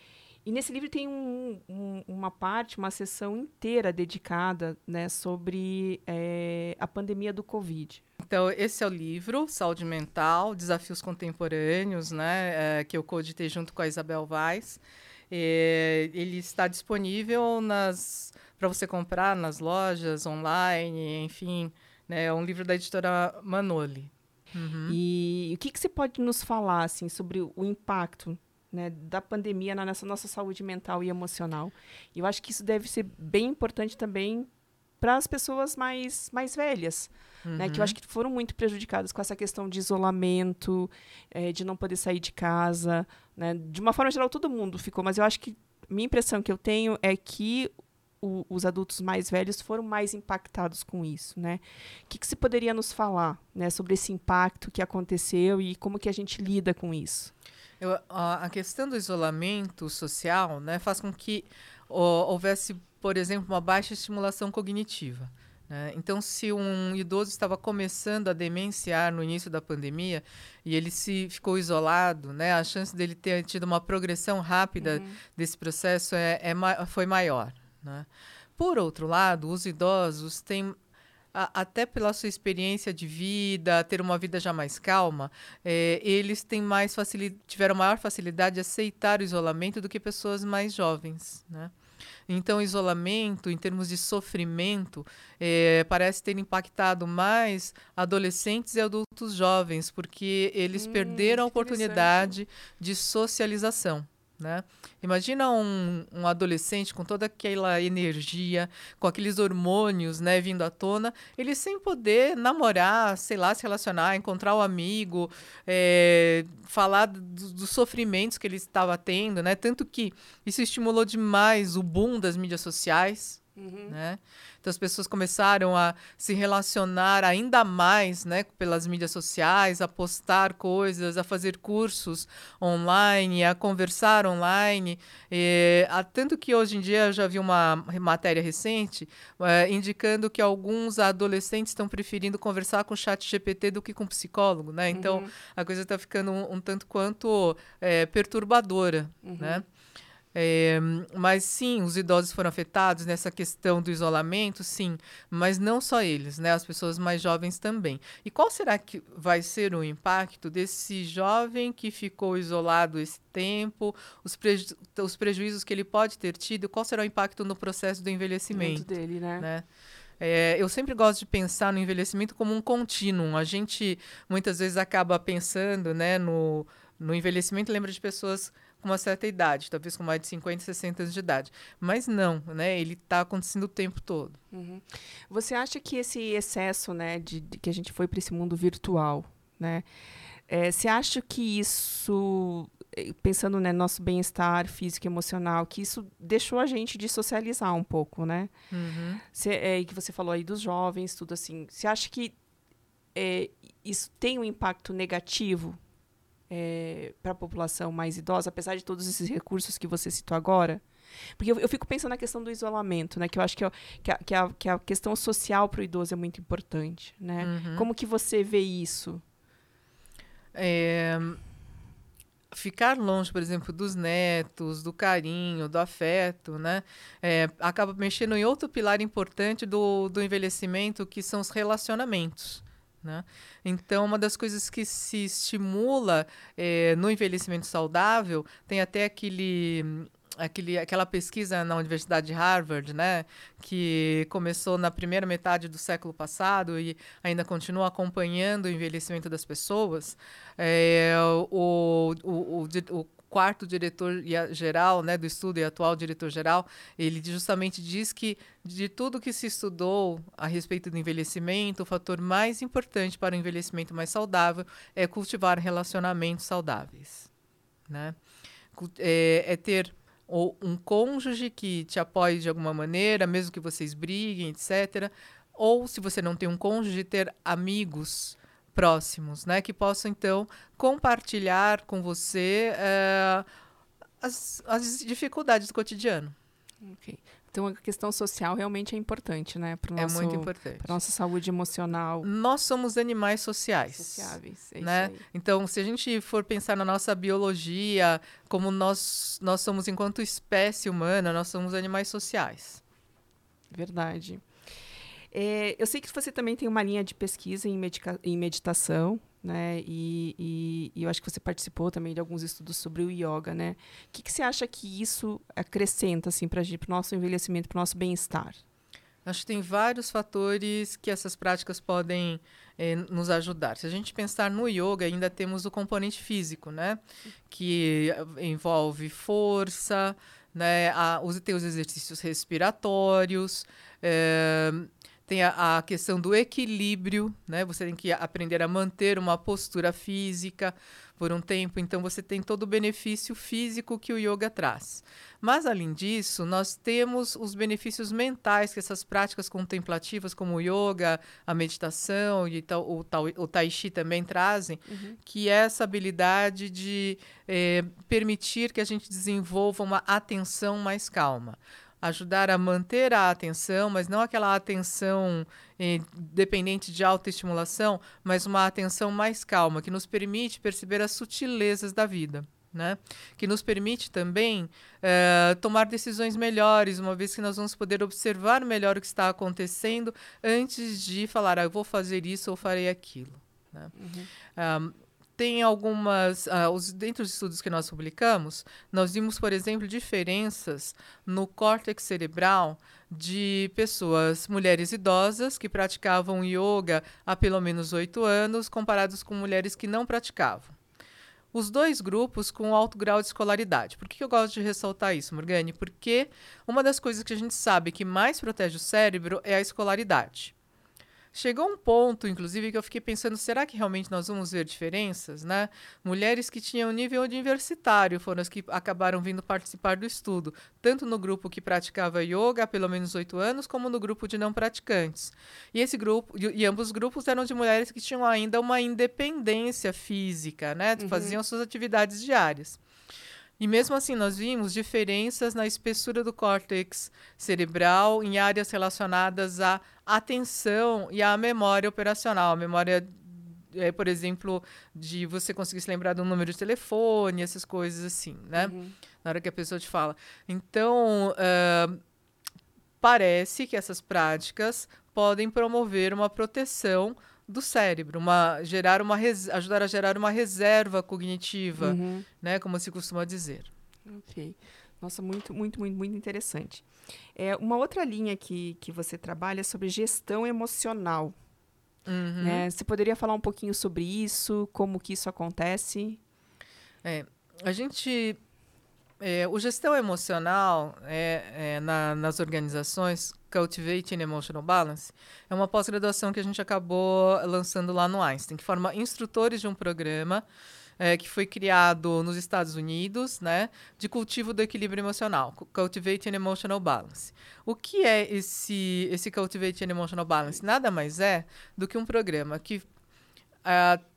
E nesse livro tem um, um, uma parte, uma sessão inteira dedicada né, sobre é, a pandemia do Covid. Então, esse é o livro, Saúde Mental, Desafios Contemporâneos, né, é, que eu coditei junto com a Isabel Vaz. É, ele está disponível para você comprar nas lojas, online, enfim. Né, é um livro da editora Manoli. Uhum. E o que, que você pode nos falar assim, sobre o impacto né, da pandemia na nossa, nossa saúde mental e emocional. E eu acho que isso deve ser bem importante também para as pessoas mais, mais velhas, uhum. né, que eu acho que foram muito prejudicadas com essa questão de isolamento, é, de não poder sair de casa. Né, de uma forma geral, todo mundo ficou, mas eu acho que minha impressão que eu tenho é que o, os adultos mais velhos foram mais impactados com isso, né? O que, que você poderia nos falar, né, sobre esse impacto que aconteceu e como que a gente lida com isso? Eu, a, a, questão do isolamento social né, faz com que ó, houvesse, por exemplo, uma baixa estimulação cognitiva. Né? Então, se um idoso estava começando a demenciar no início da pandemia e ele se ficou isolado, né, a chance dele ter tido uma progressão rápida uhum. desse processo é, é, foi maior. Né? Por outro lado, os idosos têm a, até pela sua experiência de vida, ter uma vida já mais calma, é, eles têm mais tiveram maior facilidade de aceitar o isolamento do que pessoas mais jovens, né? Então, o isolamento, em termos de sofrimento, é, parece ter impactado mais adolescentes e adultos jovens, porque eles hum, perderam a oportunidade de socialização. Né? Imagina um, um, adolescente com toda aquela energia, com aqueles hormônios né, vindo à tona, ele sem poder namorar, sei lá, se relacionar, encontrar o um amigo, é, falar do, dos sofrimentos que ele estava tendo, né? Tanto que isso estimulou demais o boom das mídias sociais. Uhum. Né? Então as pessoas começaram a se relacionar ainda mais né, pelas mídias sociais, a postar coisas, a fazer cursos online, a conversar online. E, a, tanto que hoje em dia eu já vi uma matéria recente é, indicando que alguns adolescentes estão preferindo conversar com o chat GPT do que com psicólogo. Né? Então uhum. a coisa está ficando um, um, tanto quanto é, perturbadora. Uhum. Né? É, mas sim, os idosos foram afetados nessa questão do isolamento, sim, mas não só eles, né? As pessoas mais jovens também. E qual será que vai ser o impacto desse jovem que ficou isolado esse tempo, os, preju os prejuízos que ele pode ter tido? Qual será o impacto no processo do envelhecimento? Muito dele, né? né? É, eu sempre gosto de pensar no envelhecimento como um contínuo. A gente muitas vezes acaba pensando né, no, no envelhecimento, lembra de pessoas com uma certa idade, talvez com mais de 50, 60 anos de idade. Mas não, né? Ele está acontecendo o tempo todo. Uhum. Você acha que esse excesso, né, de, de que a gente foi para esse mundo virtual, né? É, você acha que isso, eh, pensando no né, nosso bem-estar físico e emocional, que isso deixou a gente de socializar um pouco, né? Uhum. Cê, é, que você falou aí dos jovens, tudo assim. Você acha que é, isso tem um impacto negativo é, para a população mais idosa, apesar de todos esses recursos que você citou agora? Porque eu, eu fico pensando na questão do isolamento, né? Que eu acho que, eu, que, a, que, a, que, a, questão social para o idoso é muito importante, né? Uhum. Como que você vê isso? É, ficar longe, por exemplo, dos netos, do carinho, do afeto, né? É, acaba mexendo em outro pilar importante do, do envelhecimento, que são os relacionamentos. Né? Então, uma das coisas que se estimula é, no envelhecimento saudável tem até aquele aquele, aquela pesquisa na Universidade de Harvard, né, que começou na primeira metade do século passado e ainda continua acompanhando o envelhecimento das pessoas, é, o, o, o, o quarto diretor-geral né, do estudo e atual diretor-geral, ele justamente diz que de tudo que se estudou a respeito do envelhecimento, o fator mais importante para o envelhecimento mais saudável é cultivar relacionamentos saudáveis. Né? É, é ter ou um cônjuge que te apoie de alguma maneira, mesmo que vocês briguem, etc. Ou, se você não tem um cônjuge, ter amigos próximos, né? Que possam, então, compartilhar com você uh, as, as dificuldades do cotidiano. Ok. Então, a questão social realmente é importante, né? Pro nosso, é muito importante. Para nossa saúde emocional. Nós somos animais sociais. Sociáveis, é né? Então, se a gente for pensar na nossa biologia, como nós, nós somos enquanto espécie humana, nós somos animais sociais. Verdade. É, eu sei que você também tem uma linha de pesquisa em, em meditação, né? E, e, e, eu acho que você participou também de alguns estudos sobre o yoga, né? O que, que você acha que isso acrescenta assim, para o nosso envelhecimento, para o nosso bem-estar? Acho que tem vários fatores que essas práticas podem eh, nos ajudar. Se a gente pensar no yoga, ainda temos o componente físico, né? Que envolve força, né? A, os, tem os exercícios respiratórios. Eh, tem a, a, questão do equilíbrio, né? Você tem que aprender a manter uma postura física por um tempo, então você tem todo o benefício físico que o yoga traz. Mas além disso, nós temos os benefícios mentais que essas práticas contemplativas, como o yoga, a meditação e o, o tai chi também trazem, uhum. que é essa habilidade de eh, permitir que a gente desenvolva uma atenção mais calma ajudar a manter a atenção, mas não aquela atenção eh, dependente de autoestimulação, mas uma atenção mais calma, que nos permite perceber as sutilezas da vida. Né? Que nos permite também eh, tomar decisões melhores, uma vez que nós vamos poder observar melhor o que está acontecendo antes de falar, ah, eu vou fazer isso ou farei aquilo. Né? Uhum. Um, tem algumas. Uh, os, dentro dos estudos que nós publicamos, nós vimos, por exemplo, diferenças no córtex cerebral de pessoas, mulheres idosas, que praticavam yoga há pelo menos oito anos, comparados com mulheres que não praticavam. Os dois grupos com alto grau de escolaridade. Por que eu gosto de ressaltar isso, Morgane? Porque uma das coisas que a gente sabe que mais protege o cérebro é a escolaridade. Chegou um ponto, inclusive, que eu fiquei pensando: será que realmente nós vamos ver diferenças? Né? Mulheres que tinham nível universitário foram as que acabaram vindo participar do estudo, tanto no grupo que praticava yoga há pelo menos oito anos, como no grupo de não praticantes. E esse grupo, e, ambos grupos eram de mulheres que tinham ainda uma independência física, né? Uhum. Faziam suas atividades diárias. E mesmo assim, nós vimos diferenças na espessura do córtex cerebral em áreas relacionadas à atenção e à memória operacional. A memória, é, por exemplo, de você conseguir se lembrar do número de telefone, essas coisas assim, né? Uhum. Na hora que a pessoa te fala. Então, uh, parece que essas práticas podem promover uma proteção do cérebro, uma, gerar uma ajudar a gerar uma reserva cognitiva, uhum. né, como se costuma dizer. Ok. Nossa, muito, muito, muito, muito interessante. É, uma outra linha que, que você trabalha é sobre gestão emocional. Uhum. Né? Você poderia falar um pouquinho sobre isso, como que isso acontece? É, a gente é, o gestão emocional é, é, na, nas organizações, Cultivating Emotional Balance, é uma pós-graduação que a gente acabou lançando lá no Einstein, que forma instrutores de um programa é, que foi criado nos Estados Unidos, né, de cultivo do equilíbrio emocional, Cultivating Emotional Balance. O que é esse, esse Cultivating Emotional Balance? Nada mais é do que um programa que uh,